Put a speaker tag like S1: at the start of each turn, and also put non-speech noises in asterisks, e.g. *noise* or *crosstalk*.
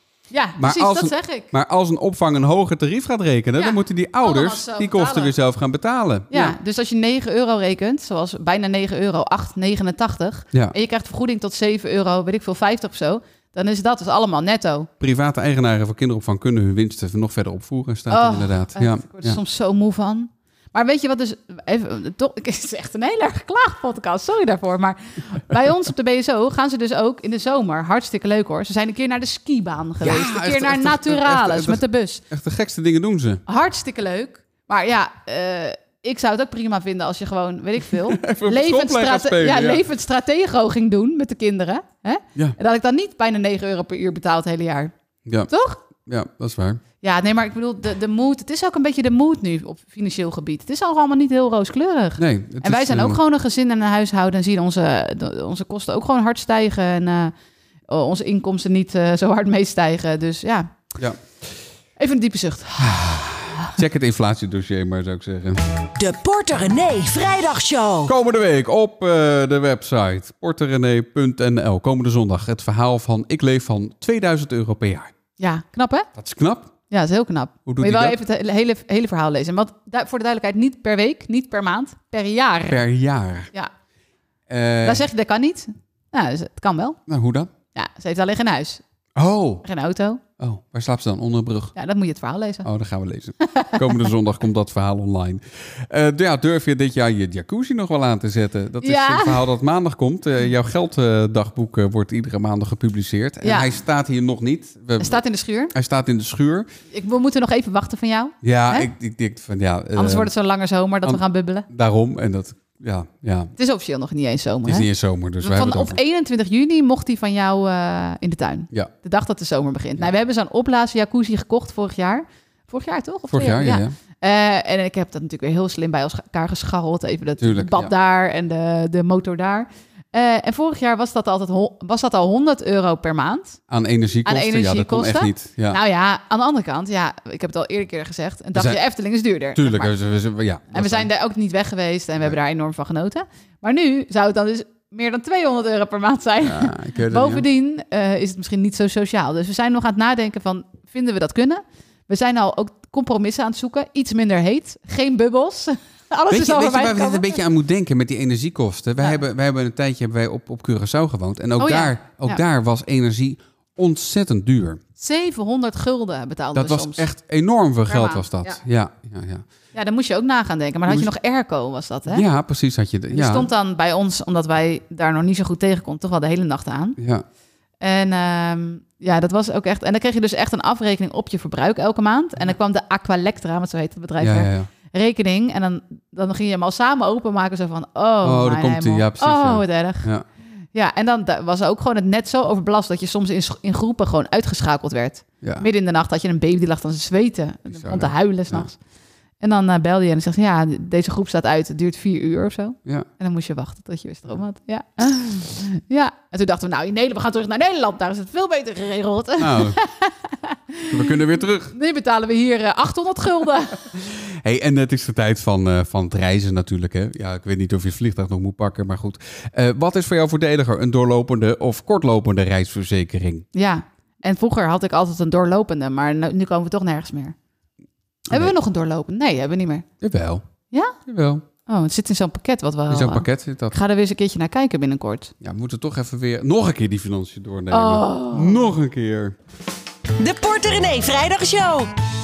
S1: Ja, precies,
S2: als
S1: dat
S2: een-
S1: zeg ik.
S2: Maar als een opvang een hoger tarief gaat rekenen,
S1: Ja,
S2: dan moeten die
S1: allemaal
S2: ouders
S1: zelf
S2: die kosten
S1: betalen.
S2: weer zelf gaan betalen.
S1: ja, dus als je 9 euro rekent, zoals bijna 9 euro, 8,89.
S2: ja.
S1: En je krijgt vergoeding tot 7 euro, weet ik veel, 50 of zo. Dan is dat dus allemaal netto.
S2: Private eigenaren van kinderopvang kunnen hun winsten nog verder opvoeren, staat er
S1: Oh,
S2: inderdaad.
S1: echt,
S2: Ja,
S1: ik word er
S2: ja.
S1: soms zo moe van. Maar weet je wat dus... Even, toch, *laughs* het is echt een heel erg klaagpodcast, sorry daarvoor. Maar bij ons op de BSO gaan ze dus ook in de zomer, hartstikke leuk hoor. Ze zijn een keer naar de skibaan geweest, een
S2: echt,
S1: keer naar
S2: echt, echt, echt,
S1: Naturalis
S2: echt,
S1: met de bus.
S2: Echt de gekste dingen doen ze.
S1: Hartstikke leuk. Maar ja, eh, ik zou het ook prima vinden als je gewoon, weet ik
S2: *laughs*
S1: veel,
S2: Even op het schoolplein gaan spelen,
S1: ja,
S2: ja.
S1: levend stratego ging doen met de kinderen. Hè?
S2: Ja.
S1: En dat ik dan niet bijna 9 euro per uur betaal het hele jaar.
S2: Ja,
S1: Toch?
S2: ja dat is waar.
S1: Ja, nee, maar ik bedoel, de, de mood, het is ook een beetje de mood nu op financieel gebied. Het is al allemaal niet heel rooskleurig.
S2: Nee, het
S1: en wij
S2: is,
S1: zijn
S2: eh,
S1: ook gewoon een gezin en een huishouden en zien onze, de- onze kosten ook gewoon hard stijgen en eh, onze inkomsten niet eh, zo hard meestijgen. Dus ja,
S2: Ja.
S1: even een diepe zucht.
S2: Check het inflatiedossier maar, zou ik zeggen.
S3: De Porter René Vrijdagshow.
S2: Komende week op eh, de website porterene.nl. Komende zondag het verhaal van ik leef van 2000 euro per jaar.
S1: Ja, knap hè?
S2: Dat is knap.
S1: Ja, dat is heel knap.
S2: doet
S1: Moet
S2: hij
S1: je wel
S2: dat?
S1: even het hele, hele verhaal lezen. En Wat du- voor de duidelijkheid, niet per week, niet per maand, per jaar.
S2: Per jaar.
S1: Ja,
S2: Eh,
S1: daar zeg je dat kan niet. Nou, dus het kan wel.
S2: Nou, hoe dan?
S1: Ja, ze heeft alleen geen huis,
S2: Oh.
S1: geen auto.
S2: oh, waar slaapt ze dan? Onder een brug.
S1: Ja, dan moet je het verhaal lezen.
S2: Oh, dan gaan we lezen. *laughs* Komende zondag komt dat verhaal online. Eh, ja, durf je dit jaar je jacuzzi nog wel aan te zetten? Dat is
S1: Ja.
S2: een verhaal dat maandag komt. Eh, jouw gelddagboek eh, wordt iedere maandag gepubliceerd. En
S1: Ja.
S2: hij staat hier nog niet. We-
S1: Hij staat in de schuur.
S2: hij staat in de schuur.
S1: Ik, we moeten nog even wachten van jou.
S2: Ja,
S1: Hè?
S2: ik, ik denk van ja. eh,
S1: Anders wordt het zo'n lange zomer dat we
S2: an-
S1: gaan bubbelen.
S2: Daarom en dat. Ja, ja.
S1: Het is officieel nog niet eens zomer.
S2: Het is
S1: hè?
S2: niet eens zomer, dus wij
S1: van
S2: hebben het
S1: op
S2: over.
S1: 21 juni mocht hij van jou eh, in de tuin.
S2: Ja,
S1: De dag dat de zomer begint. Nou, we hebben zo'n opblazen jacuzzi gekocht vorig jaar. Vorig jaar toch? Of
S2: vorig
S1: twee
S2: jaar, ja. ja.
S1: Eh, en ik heb dat natuurlijk weer heel slim bij elkaar gescharreld. Even dat
S2: Tuurlijk,
S1: bad
S2: ja.
S1: daar en de, de motor daar. Eh, en vorig jaar was dat, altijd ho- was dat al 100 euro per maand.
S2: Aan energiekosten?
S1: Aan
S2: Ja, dat kon echt
S1: energiekosten?
S2: niet. Ja.
S1: Nou ja, aan de andere kant, ja, ik heb het al eerder keer gezegd. Een dagje
S2: zijn-
S1: Efteling is duurder. zeg
S2: Tuurlijk.
S1: maar.
S2: we- we- we- ja,
S1: Nou, En we
S2: dat
S1: zijn daar ook niet weg geweest en we
S2: Nee.
S1: hebben daar enorm van genoten. Maar nu zou het dan dus meer dan 200 euro per maand zijn.
S2: Ja, ik weet het niet,
S1: Bovendien eh, is het misschien niet zo sociaal. Dus we zijn nog aan het nadenken van, vinden we dat kunnen? We zijn al ook compromissen aan het zoeken. Iets minder heet, geen bubbels. *laughs* Alles
S2: Weet
S1: is
S2: je,
S1: al
S2: weet je waar
S1: voorbij
S2: we dit
S1: gekomen.
S2: een beetje aan moet denken met die energiekosten? Wij,
S1: Ja.
S2: hebben, wij hebben een tijdje hebben wij op, op Curaçao gewoond. En ook,
S1: Oh ja,
S2: daar, ook
S1: ja.
S2: daar was energie ontzettend duur.
S1: 700 gulden betaalden
S2: Dat
S1: we
S2: was
S1: soms.
S2: echt enorm veel
S1: Per
S2: geld
S1: maand,
S2: was dat.
S1: dus ja.
S2: Ja, ja, ja.
S1: Ja, daar moest je ook na gaan denken. Maar dan
S2: Je
S1: had je nog airco, was dat hè?
S2: ja. precies had je... de-
S1: Die
S2: Ja,
S1: stond dan bij ons, omdat wij daar nog niet zo goed tegen konden, toch wel de hele nacht aan.
S2: ja.
S1: En ehm, ja, dat was ook echt. En dan kreeg je dus echt een afrekening op je verbruik elke maand. En dan kwam de Aqualectra, want zo heet het bedrijf,
S2: Ja,
S1: daar,
S2: ja, ja.
S1: rekening. En dan, dan ging je hem al samen openmaken. Zo van, oh,
S2: daar
S1: mijn
S2: komt-ie.
S1: hemel.
S2: Ja, precies,
S1: Oh,
S2: ja.
S1: wat erg.
S2: Ja.
S1: Ja, en dan da- was ook gewoon het net zo overbelast dat je soms in, scho- in groepen gewoon uitgeschakeld werd.
S2: Ja.
S1: Midden in de nacht had je een baby die lag dan te zweten. En
S2: Bizar,
S1: begon te
S2: hè?
S1: huilen s'nachts. En dan eh, belde je en dan zegt ze, ja, deze groep staat uit. Het duurt vier uur of zo.
S2: Ja.
S1: En dan moest je wachten tot je weer stroom had. Ja. *laughs* ja. En toen dachten we, nou, in Nederland, we gaan terug naar Nederland. Daar is het veel beter geregeld. *laughs*
S2: Nou, we kunnen weer terug.
S1: Nu betalen we hier eh, 800 gulden.
S2: Hey, en het is de tijd van, eh, van het reizen natuurlijk. Hè? Ja, ik weet niet of je het vliegtuig nog moet pakken, maar goed. Eh, wat is voor jou voordeliger, een doorlopende of kortlopende reisverzekering?
S1: ja. En vroeger had ik altijd een doorlopende, maar nu, nu komen we toch nergens meer. Hebben we nog een doorlopende? Nee, hebben we niet meer.
S2: Jawel.
S1: Ja?
S2: Jawel.
S1: Oh, het zit in zo'n pakket wat we
S2: In
S1: al-
S2: zo'n pakket zit dat.
S1: Ik ga er weer eens een keertje naar kijken binnenkort.
S2: Ja, we moeten toch even weer nog een keer die financiën doornemen.
S1: Oh.
S2: Nog een keer.
S3: De Porter René Vrijdagshow.